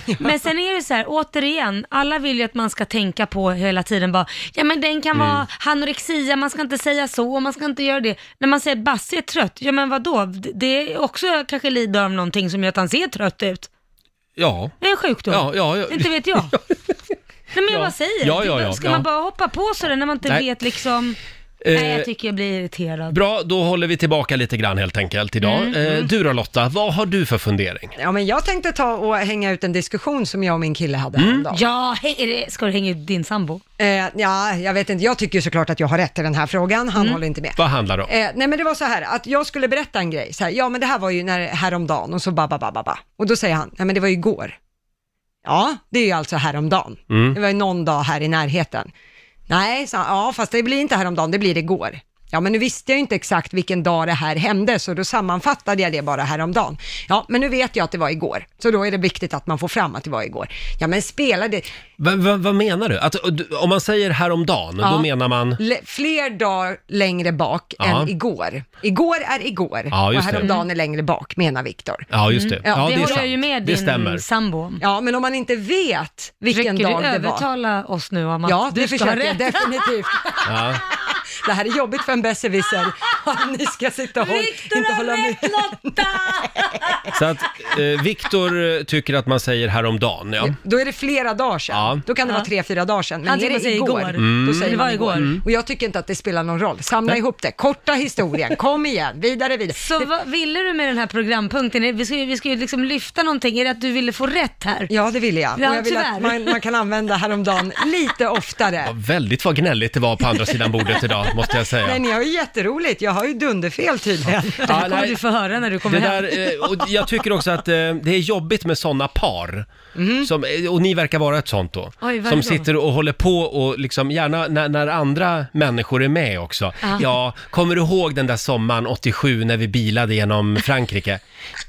Men sen är det så här, återigen, alla vill ju att man ska tänka på hela tiden bara, ja men den kan Mm. vara anorexia, man ska inte säga så, man ska inte göra det. När man säger att Basse är trött, ja men vadå? D- Det är också kanske lider av någonting som gör att han ser trött ut. Ja, Det är en sjukdom. ja, ja. ja. Inte vet jag. Nej men jag Ja. bara säger, Ja, ja, ja, ska ja. man bara hoppa på sådär när man inte Nej. vet liksom? Eh, Nej, jag tycker jag blir irriterad. Bra, då håller vi tillbaka lite grann helt enkelt idag. Mm, Eh, du då Lotta, vad har du för fundering? ja, men jag tänkte ta och hänga ut en diskussion som jag och min kille Mm. hade häromdagen. Ja, hej, är det, ska du hänga ut din sambo? Eh, ja, jag vet inte. Jag tycker ju såklart att jag har rätt i den här frågan. Han håller inte med. Vad handlar det om? Eh, nej men det var så här att jag skulle berätta en grej, så här, ja men det här var ju när, häromdagen och så ba, ba, ba, ba, ba. Och då säger han, nej men det var ju igår. Ja, det är ju alltså häromdagen. Det var ju någon dag här i närheten. Nej, sa han, ja fast det blir inte häromdagen, det blir igår. Ja, men nu visste jag ju inte exakt vilken dag det här hände, så då sammanfattade jag det bara häromdagen. Ja, men nu vet jag att det var igår, så då är det viktigt att man får fram att det var igår. Ja, men spelade... Va, va, vad menar du? Att, och du- om man säger häromdagen, Ja. då menar man... Le- fler dagar längre bak Ja. än igår. Igår är igår Ja, och just det. häromdagen är längre bak, menar Viktor. Ja, just det. Ja, Ja, Mm, det, är håller jag sant. ju med Det din stämmer. sambo om. Ja, men om man inte vet vilken Försöker dag du det var. övertala oss nu om att Ja, det du ska ha försöker rätt? jag definitivt. Ja. Det här är jobbigt för en besserwisser. Om ni ska sitta och håll, inte hålla med. Lotta! Så att eh, Viktor eh, tycker att man säger häromdagen, ja. Då är det flera dagar sedan. Ja. Då kan det vara tre, fyra dagar sedan. Men Han är tycker man det säger igår, igår. Mm. då säger Det man var igår. Mm. Och jag tycker inte att det spelar någon roll. Samla ihop det. Korta historien. Kom igen. Vidare, vidare. Så vad ville du med den här programpunkten? Vi ska ju, vi ska ju liksom lyfta någonting. Är det att du ville få rätt här? Ja, det vill jag. Ja, och jag vill tyvärr. att man, man kan använda häromdagen lite oftare. Ja, Väldigt vad gnälligt det var på andra sidan bordet idag, måste jag säga. Men ni har ju jätteroligt. Jag har ju dunderfel tydligen. Det Ja, här kommer nej. du få höra när du kommer Det hem. där, eh, och jag tycker också att eh, det är jobbigt med sådana par. Som, eh, och ni verkar vara ett sånt då. Oj, vad är som det då? sitter och håller på och liksom gärna när, när andra människor är med också. Ja. Ja, kommer du ihåg den där sommaren 87 när vi bilade genom Frankrike?